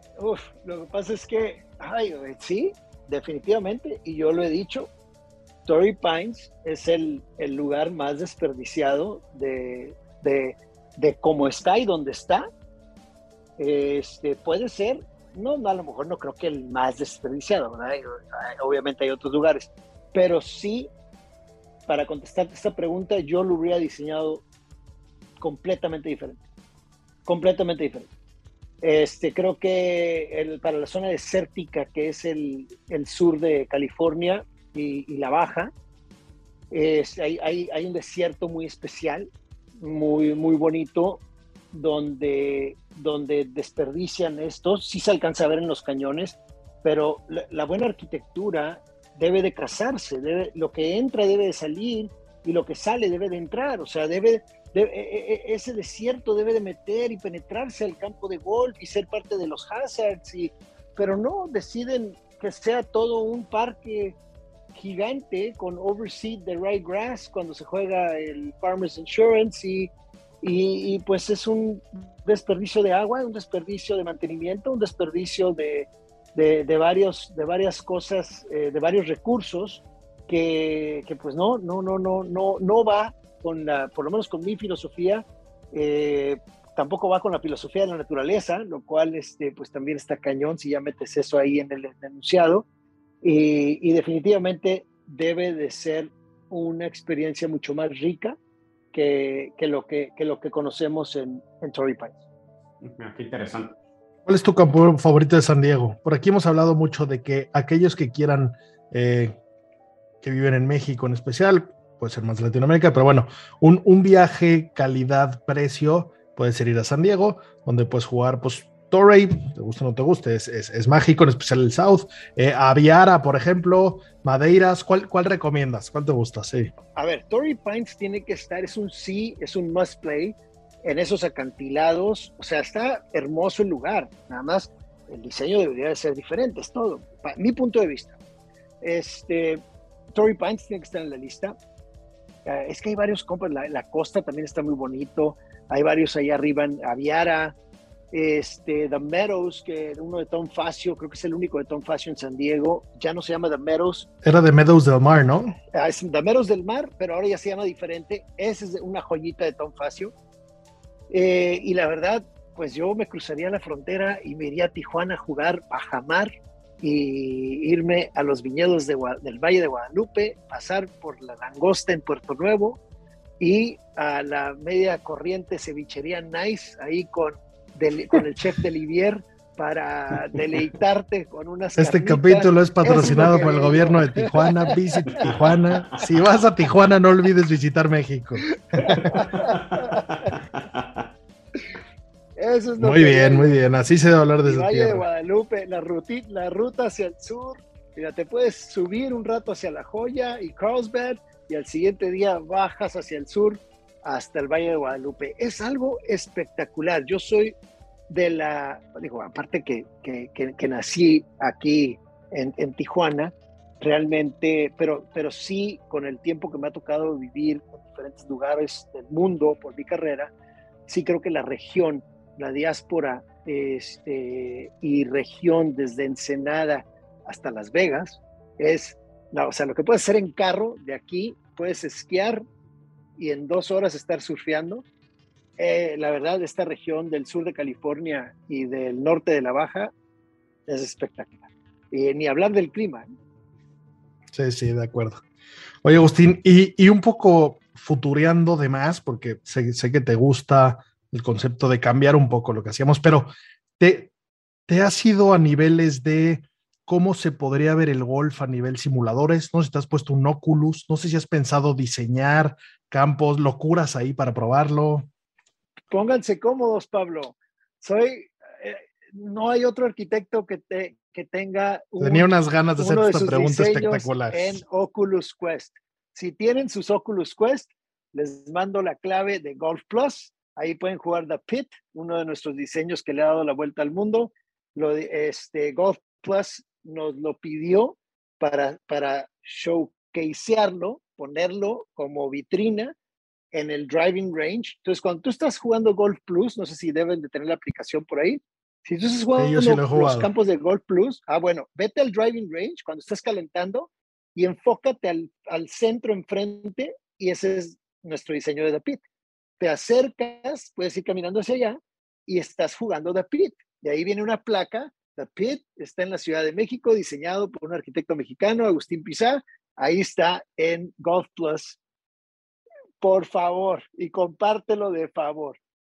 Uf, lo que pasa es que, ay, sí, definitivamente, y yo lo he dicho, Torrey Pines es el, el lugar más desperdiciado de, de de cómo está y dónde está, este, puede ser, no, a lo mejor no creo que el más desperdiciado, obviamente hay otros lugares, pero sí, para contestarte esta pregunta, yo lo hubiera diseñado completamente diferente, completamente diferente. Este, creo que el, para la zona desértica, que es el, el sur de California y, la baja, es, hay, hay, hay, un desierto muy especial muy, muy bonito donde, donde desperdician esto. Sí se alcanza a ver en los cañones, pero la, buena arquitectura debe de casarse, debe, lo que entra debe de salir y lo que sale debe de entrar, o sea, debe, e, e, e, ese desierto debe de meter y penetrarse al campo de golf y ser parte de los hazards, y, pero no, deciden que sea todo un parque gigante con overseed de Ryegrass cuando se juega el Farmers Insurance y, y, pues es un desperdicio de agua, un desperdicio de mantenimiento, un desperdicio de, de, varios, de varias cosas, eh, de varios recursos que, que, pues no, no, no, no, no, no va con la, por lo menos con mi filosofía, eh, tampoco va con la filosofía de la naturaleza, lo cual este, pues también está cañón si ya metes eso ahí en el enunciado. Y, definitivamente debe de ser una experiencia mucho más rica que, que lo, que, que, lo que conocemos en, en Torrey Pines. Qué interesante. ¿Cuál es tu campo favorito de San Diego? Por aquí hemos hablado mucho de que aquellos que quieran, eh, que viven en México en especial, puede ser más Latinoamérica, pero bueno, un, un viaje calidad-precio puede ser ir a San Diego, donde puedes jugar pues Torrey, te gusta o no te guste, es, es, mágico, en especial el South. Eh, Aviara, por ejemplo, Madeiras, ¿cuál, ¿cuál recomiendas? ¿Cuál te gusta? Sí. A ver, Torrey Pines tiene que estar, es un sí, es un must play en esos acantilados. O sea, está hermoso el lugar, nada más el diseño debería de ser diferente, es todo. mi punto de vista. Este, Torrey Pines tiene que estar en la lista. Eh, es que hay varios compas, la, la, costa también está muy bonito. Hay varios ahí arriba en Aviara este, The Meadows, que uno de Tom Facio, creo que es el único de Tom Facio en San Diego, ya no se llama The Meadows. Era The Meadows del Mar, ¿no? Ah, es The Meadows del Mar, pero ahora ya se llama diferente. Esa es una joyita de Tom Facio. Eh, y la verdad, pues yo me cruzaría la frontera y me iría a Tijuana a jugar bajamar y irme a los viñedos del Valle de Guadalupe, pasar por la langosta en Puerto Nuevo y a la media corriente cevichería Nice, ahí con con el chef de Livier para deleitarte con unas Este capítulo es patrocinado por el gobierno de Tijuana. Visit Tijuana. Si vas a Tijuana, no olvides visitar México. Eso es muy bien, muy bien. Así se debe hablar desde Valle de Guadalupe, la, la ruta hacia el sur, Mira, te puedes subir un rato hacia La Joya y Carlsbad y al siguiente día bajas hacia el sur hasta el Valle de Guadalupe. Es algo espectacular. Yo soy de la, digo, aparte que, que, nací aquí en, en, Tijuana, realmente, pero, pero sí con el tiempo que me ha tocado vivir en diferentes lugares del mundo por mi carrera, sí creo que la región, la diáspora este, y región desde Ensenada hasta Las Vegas es, o sea, lo que puedes hacer en carro de aquí, puedes esquiar y en dos horas estar surfeando. Eh, la verdad, esta región del sur de California y del norte de la Baja es espectacular. Y ni hablar del clima. ¿eh? Sí, sí, de acuerdo. Oye, Agustín, y, un poco futureando de más, porque sé, sé, que te gusta el concepto de cambiar un poco lo que hacíamos, pero ¿te, te has ido a niveles de cómo se podría ver el golf a nivel simuladores? No sé si te has puesto un Oculus, no sé si has pensado diseñar campos, locuras ahí para probarlo. Pónganse cómodos, Pablo. Soy, eh, no hay otro arquitecto que, te, que tenga... Tenía unas ganas de hacer esta pregunta espectacular. En Oculus Quest. Si tienen sus Oculus Quest, les mando la clave de Golf Plus. Ahí pueden jugar The Pit, uno de nuestros diseños que le ha dado la vuelta al mundo. Lo este, Golf Plus nos lo pidió para, para showcasearlo, ponerlo como vitrina en el driving range. Entonces, cuando tú estás jugando Golf Plus, no sé si deben de tener la aplicación por ahí, si tú estás jugando los campos de Golf Plus, ah, bueno, vete al driving range cuando estás calentando y enfócate al, al centro enfrente y ese es nuestro diseño de The Pit. Te acercas, puedes ir caminando hacia allá y estás jugando The Pit. De ahí viene una placa, The Pit está en la Ciudad de México, diseñado por un arquitecto mexicano, Agustín Pizar. Ahí está en Golf Plus. Por favor, y compártelo de favor.